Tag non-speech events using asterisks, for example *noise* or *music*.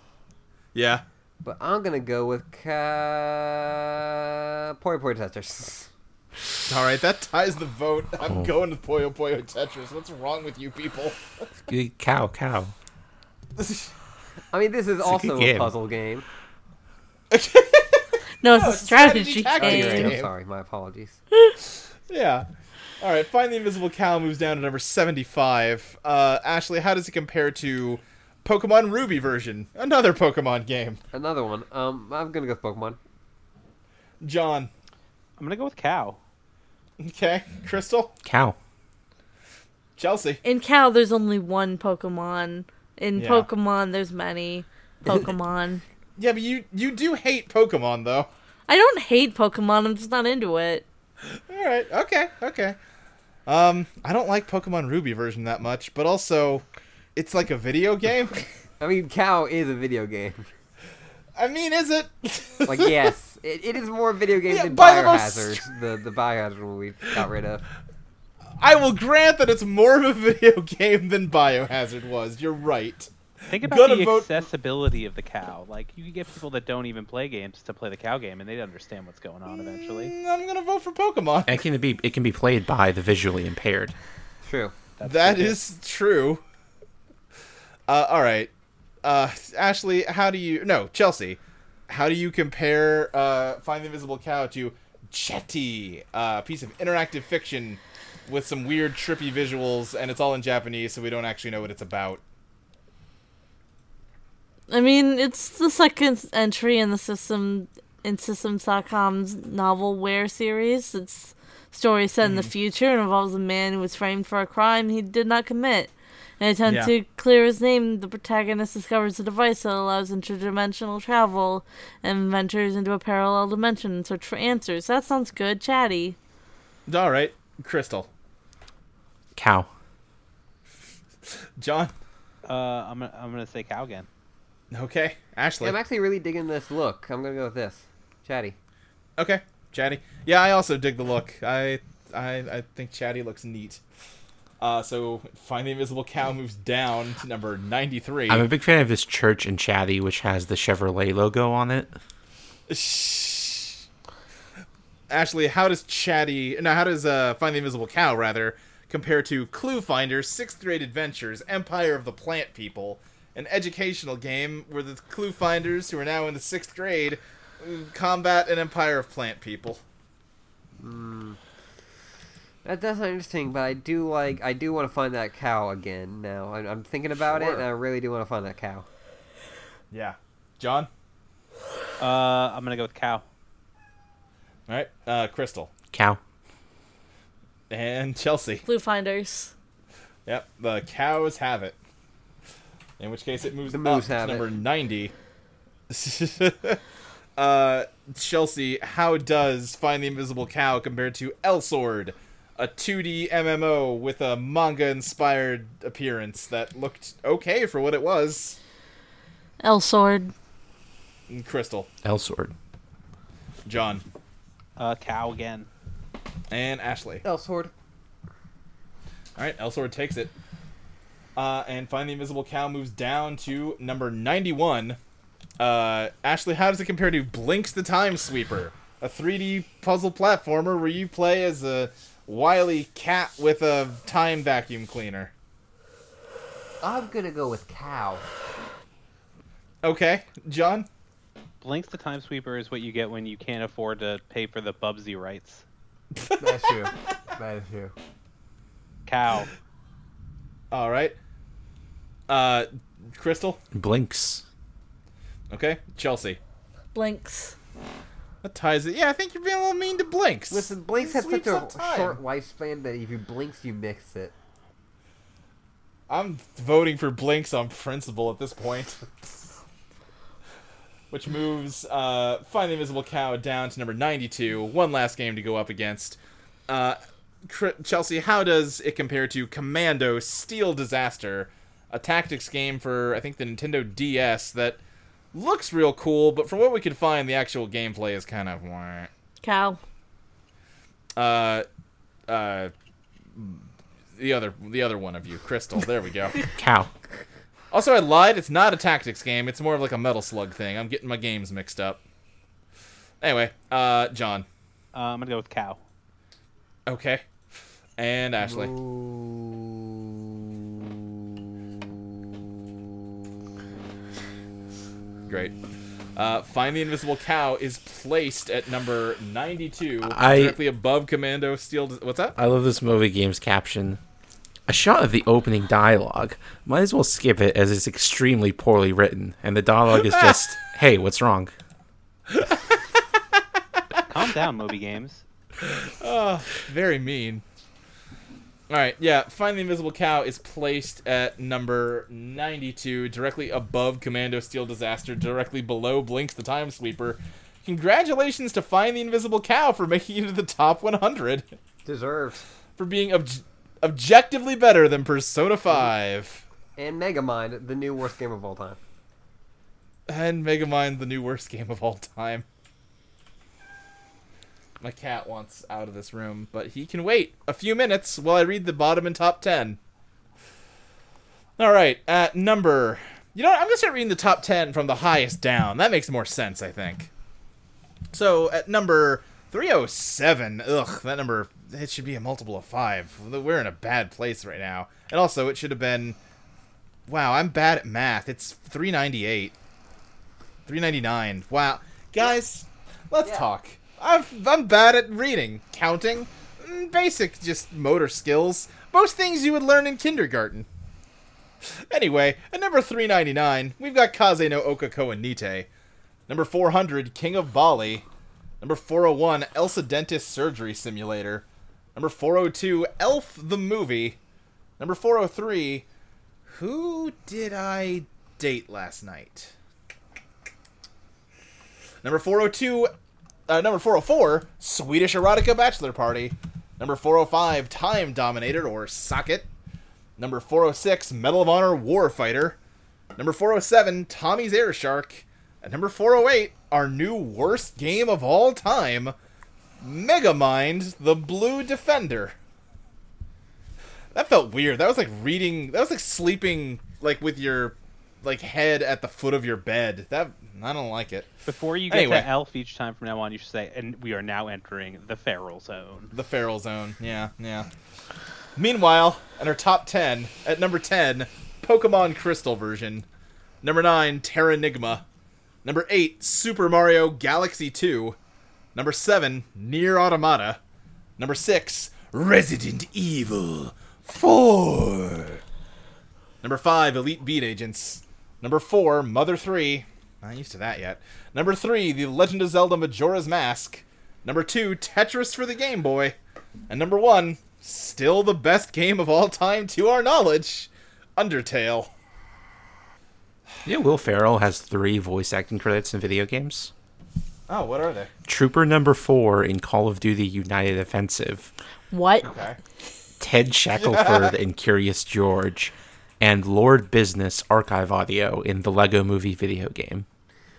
Yeah. But I'm gonna go with ca- Poi Poi Tetris. All right, that ties the vote. I'm going with Puyo Puyo Tetris. What's wrong with you people? Good Cow, cow. *laughs* I mean, this is good also a game. puzzle game. No, it's it's a a strategy strategy tactics Oh, you're game. right. I'm Game. sorry. My apologies. Yeah. All right, Find the Invisible Cow moves down to number 75. Uh, Ashley, how does it compare to Pokemon Ruby version? Another Pokemon game. Another one. Um, I'm gonna go with Pokemon. John, I'm gonna go with cow. okay. Crystal, Cow. Chelsea. In Cal, there's only one Pokemon. In Yeah. Pokemon, *laughs* there's many Pokemon. Yeah, but you you do hate Pokemon though. I don't hate Pokemon. I'm just not into it. All right. Okay. Okay. Um, I don't like Pokemon Ruby version that much, but also, it's like a video game. I mean, Cow is a video game. I mean, is it? Like, yes, it, it is more a video game Yeah, than by the most Biohazard. The the Biohazard one we got rid of. I will grant that it's more of a *laughs* video game than Biohazard was. You're right. Think about Gonna the vote- accessibility of the cow. Like you can get people that don't even play games to play the cow game, and they'd understand what's going on eventually. Mm, I'm gonna vote for Pokemon. It can be it can be played by the visually impaired. True. That is true. Uh, all right, uh, Ashley, how do you? No, Chelsea, how do you compare uh, Find the Invisible Cow to Jetty, a piece of interactive fiction with some weird, trippy visuals, and it's all in Japanese, so we don't actually know what it's about. I mean, it's the second entry in the system in systems.com's novel Ware series. It's story set in the Hmm. future and involves a man who was framed for a crime he did not commit. In an attempt Yeah. to clear his name, the protagonist discovers a device that allows interdimensional travel and ventures into a parallel dimension in search for answers. That sounds good, chatty. All right, Crystal, Cow. John, Uh, I'm gonna, I'm gonna say cow again. okay, Ashley, I'm actually really digging this look. I'm gonna go with this. Chatty. okay, Chatty. Yeah, I also dig the look. I I I think Chatty looks neat. Uh, so Find the Invisible Cow moves down to number ninety-three. I'm a big fan of this church in Chatty, which has the Chevrolet logo on it. Shh. Ashley, how does Chatty? No, how does uh, Find the Invisible Cow rather compare to Clue Finder, Sixth Grade Adventures, Empire of the Plant People, an educational game where the Clue Finders, who are now in the sixth grade, mm, combat an empire of plant people. That does sound interesting, but I do like I do want to find that cow again now. I'm, I'm thinking about it, Sure. and I really do want to find that cow. Yeah, John. Uh, I'm gonna go with cow. All right, uh, Crystal Cow. and Chelsea. Clue finders. Yep, the cows have it. In which case, it moves The up moose to have it. number ninety. *laughs* uh, Chelsea, how does Find the Invisible Cow compare to El Sword, a 2D MMO with a manga-inspired appearance that looked okay for what it was? El Sword. And Crystal, L sword. John, Uh, cow again. and Ashley. El sword. All right, Elsword takes it. Uh, and finally, Invisible Cow moves down to number 91. Uh, Ashley, how does it compare to Blinks the Time Sweeper? A 3D puzzle platformer where you play as a wily cat with a time vacuum cleaner. I'm gonna go with cow. Okay, John? Blinks the time sweeper is what you get when you can't afford to pay for the Bubsy rights. *laughs* That's true. that is true. Cow. All right. Uh, Crystal? Blinks. Okay, Chelsea. Blinks. That ties it. Yeah, I think you're being a little mean to Blinks. Listen, Blinks had such Sweeps a up time. short lifespan that if you blinks, you mix it. I'm voting for Blinks on principle at this point. Which moves uh, Find the Invisible Cow down to number 92. One last game to go up against. Uh, Cr- Chelsea, how does it compare to Commando Steel Disaster, a tactics game for, I think, the Nintendo DS that looks real cool, but from what we could find, the actual gameplay is kind of. wah. Cow. Uh, uh, the other the other one of you, Crystal. There we go. Cow. Also, I lied. It's not a tactics game. It's more of like a Metal Slug thing. I'm getting my games mixed up. Anyway, uh, John. Uh, I'm gonna go with cow. Okay. And Ashley. Great. Uh, Find the Invisible Cow is placed at number 92, I- directly above Commando Steel. What's that? I love this movie game's caption. A shot of the opening dialogue. Might as well skip it as it's extremely poorly written, and the dialogue is just, "Hey, what's wrong?" Calm down, Moby Games. Very mean. All right, yeah. Find the Invisible Cow is placed at number 92, directly above Commando Steel Disaster, directly below Blinks the Time Sweeper. Congratulations to Find the Invisible Cow for making it to the top 100, Deserved. for being obj- objectively better than Persona 5. And Megamind, the new worst game of all time. And Megamind, the new worst *laughs* game of all time. My cat wants out of this room, but he can wait a few minutes while I read the bottom and top 10. All right, at number. You know what? I'm going to start reading the top 10 from the highest down. That makes more sense, I think. So, at number 307, ugh, that number, it should be a multiple of 5. We're in a bad place right now. And also, it should have been. Wow, I'm bad at math. It's 398. 399. Wow. Guys, let's talk. I've, I'm bad at reading, counting, mm, basic just motor skills. Most things you would learn in kindergarten. Anyway, at number 399, we've got Kaze no Okako and Nite. Number 400, King of Bali. Number 401, Elsa Dentist Surgery Simulator. Number 402, Elf the Movie. Number 403, Who Did I Date Last Night? Number 402, uh, number 404, Swedish Erotica Bachelor Party. Number 405, Time Dominator or Socket. Number 406, Medal of Honor Warfighter. Number 407, Tommy's Air Shark. And number 408, our new worst game of all time, Megamind the Blue Defender. That felt weird. That was like reading, that was like sleeping like with your like head at the foot of your bed. That I don't like it. Before you get Anyway. to elf each time from now on, you should say, "And we are now entering the feral zone." The feral zone. Yeah, yeah. Meanwhile, at our top 10, at number 10, Pokemon Crystal version. Number 9, Terranigma. Number 8, Super Mario Galaxy 2. Number 7, Near Automata. Number 6, Resident Evil 4. Number 5, Elite Beat Agents. Number 4, Mother 3. Not used to that yet. Number 3, The Legend of Zelda Majora's Mask. Number 2, Tetris for the Game Boy. And number 1, still the best game of all time to our knowledge, Undertale. Yeah, Will Ferrell has three voice acting credits in video games. Oh, what are they? Trooper number four in Call of Duty United Offensive. What? Okay. Ted Shackelford in Curious George, and Lord Business archive audio in the Lego Movie video game.